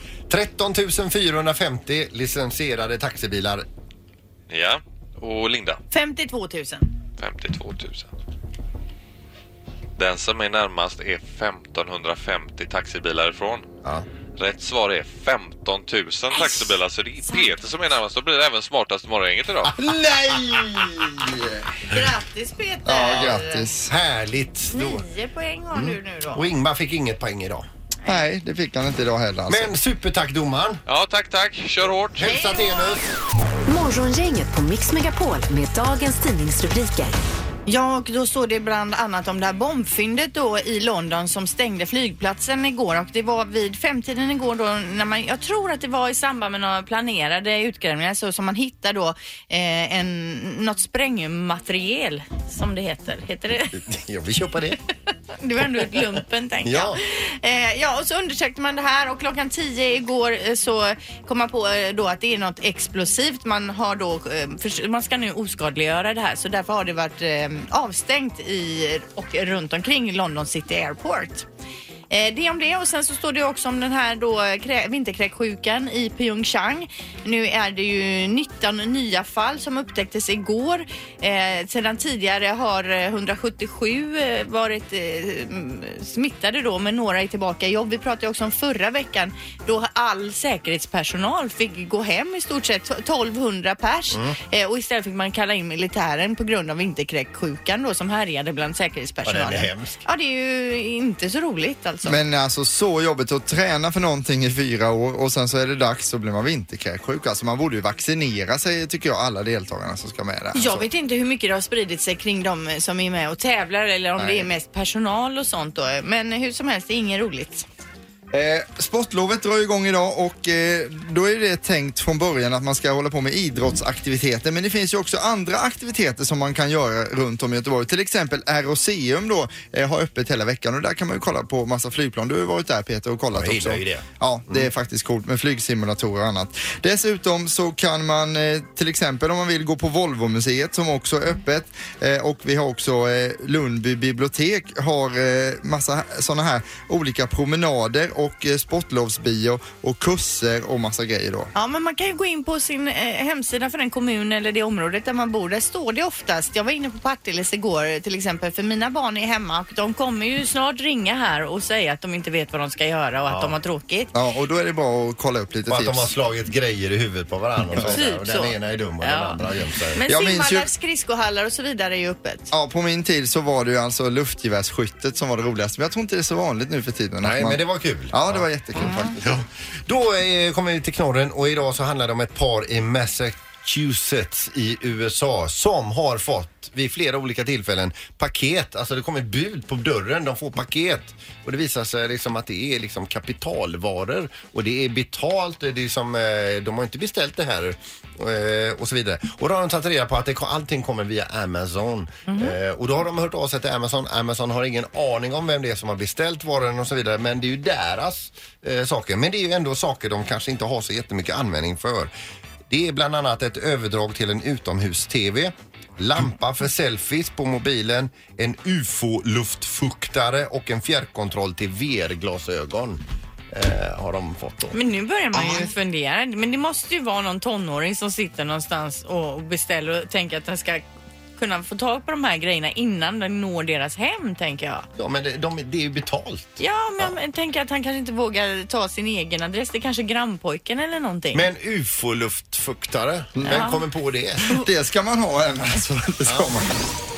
13 450 licensierade taxibilar. Ja. Och Linda? 52 000. 52 000. Den som är närmast är 1550 taxibilar ifrån. Ja. Rätt svar är 15 000 taxibilar, så det är Peter som är närmast. Då blir det även smartast i morgongänget idag. Nej! Grattis Peter! Ja, grattis. Härligt! Då. Nio poäng har du nu då. Mm. Och Ingmar fick inget poäng idag. Nej, det fick han inte idag heller alltså. Men supertack domaren! Ja, tack, tack. Kör hårt. Hälsa Tenus! Morgongänget på Mix Megapol med dagens tidningsrubriker. Ja, och då står det bland annat om det här bombfyndet då i London som stängde flygplatsen igår och det var vid femtiden igår då när man, jag tror att det var i samband med några planerade utgrävningar så som man hittar då eh, en, något sprängmateriel som det heter. Heter det? Jag vill köpa det. Det var ändå ett lumpen tänker Ja. jag. Eh, ja, och så undersökte man det här och klockan 10 igår eh, så kom man på eh, då att det är något explosivt. Man har då, eh, förs- man ska nu oskadliggöra det här så därför har det varit eh, avstängt i och runt omkring London City Airport. Eh, Det om det och sen så står det också om den här då eh, krä- vinterkräksjukan i Pyeongchang. Nu är det ju 19 eh, nya fall som upptäcktes igår. Eh, sedan tidigare har eh, 177 eh, varit eh, mm, smittade då men några är tillbaka i jobb. Vi pratade ju också om förra veckan då all säkerhetspersonal fick gå hem i stort sett, 1200 pers. Mm. Eh, och istället fick man kalla in militären på grund av vinterkräksjukan då som härjade bland säkerhetspersonalen. Ja, den är hemsk. Ja, det är ju inte så roligt alltså. Men alltså så jobbigt att träna för någonting i fyra år och sen så är det dags så blir man vinterkräksjuk. Alltså man borde ju vaccinera sig tycker jag, alla deltagarna som ska med där. Jag vet inte hur mycket det har spridit sig kring de som är med och tävlar eller om Nej. det är mest personal och sånt då. Men hur som helst, det är inget roligt. Eh, sportlovet drar igång idag och eh, då är det tänkt från början att man ska hålla på med idrottsaktiviteter men det finns ju också andra aktiviteter som man kan göra runt om i Göteborg. Till exempel Aeroseum då eh, har öppet hela veckan och där kan man ju kolla på massa flygplan. Du har ju varit där Peter och kollat Jag också. gillar ju det. Ja, det Mm. är faktiskt coolt med flygsimulatorer och annat. Dessutom så kan man eh, till exempel om man vill gå på Volvo-museet som också är öppet eh, och vi har också eh, Lundby bibliotek har eh, massa sådana här olika promenader och eh, sportlovsbio och kurser och massa grejer då. Ja, men man kan ju gå in på sin eh, hemsida för den kommun eller det området där man bor. Där står det oftast. Jag var inne på Partilles igår eh, till exempel för mina barn är hemma och de kommer ju snart ringa här och säga att de inte vet vad de ska göra och att de har tråkigt. Ja, och då är det bra att kolla upp lite Och att de har tips. slagit grejer i huvudet på varandra. Och sånt där. Typ Och så. Den ena är dum och den Ja. andra har gömt sig. Men Jag minns ju- simhallar, skridskohallar och så vidare är ju öppet. Ja, på min tid så var det ju alltså luftgevärsskyttet som var det roligaste. Men jag tror inte det är så vanligt nu för tiden. att Nej, man... men det var kul. Mm. Ja, det var jättekul faktiskt. Ja. Då eh, kommer vi till knorren och idag så handlar det om ett par i Massachusetts i USA som har fått vid flera olika tillfällen paket, alltså det kommer bud på dörren, de får paket och det visar sig liksom att det är liksom kapitalvaror och det är betalt, det är som, eh, de har inte beställt det här eh, och så vidare. Och då har de tagit reda på att det, ko- allting kommer via Amazon eh, och då har de hört av sig till Amazon, Amazon har ingen aning om vem det är som har beställt varan och så vidare men det är ju deras eh, saker. Men det är ju ändå saker de kanske inte har så jättemycket användning för. Det är bland annat ett överdrag till en utomhus-TV, lampa för selfies på mobilen, en ufo-luftfuktare och en fjärrkontroll till VR-glasögon. Eh, har de fått då. Men nu börjar man ju fundera. Men det måste ju vara någon tonåring som sitter någonstans och beställer och tänker att den ska kunna få tag på de här grejerna innan den når deras hem, tänker jag. Ja, men det, de, det är ju betalt. Ja, men jag tänker att han kanske inte vågar ta sin egen adress. Det är kanske grannpojken eller någonting. Men ufo-luftfuktare, vem kommer på det? Det ska man ha även alltså. Det ska man.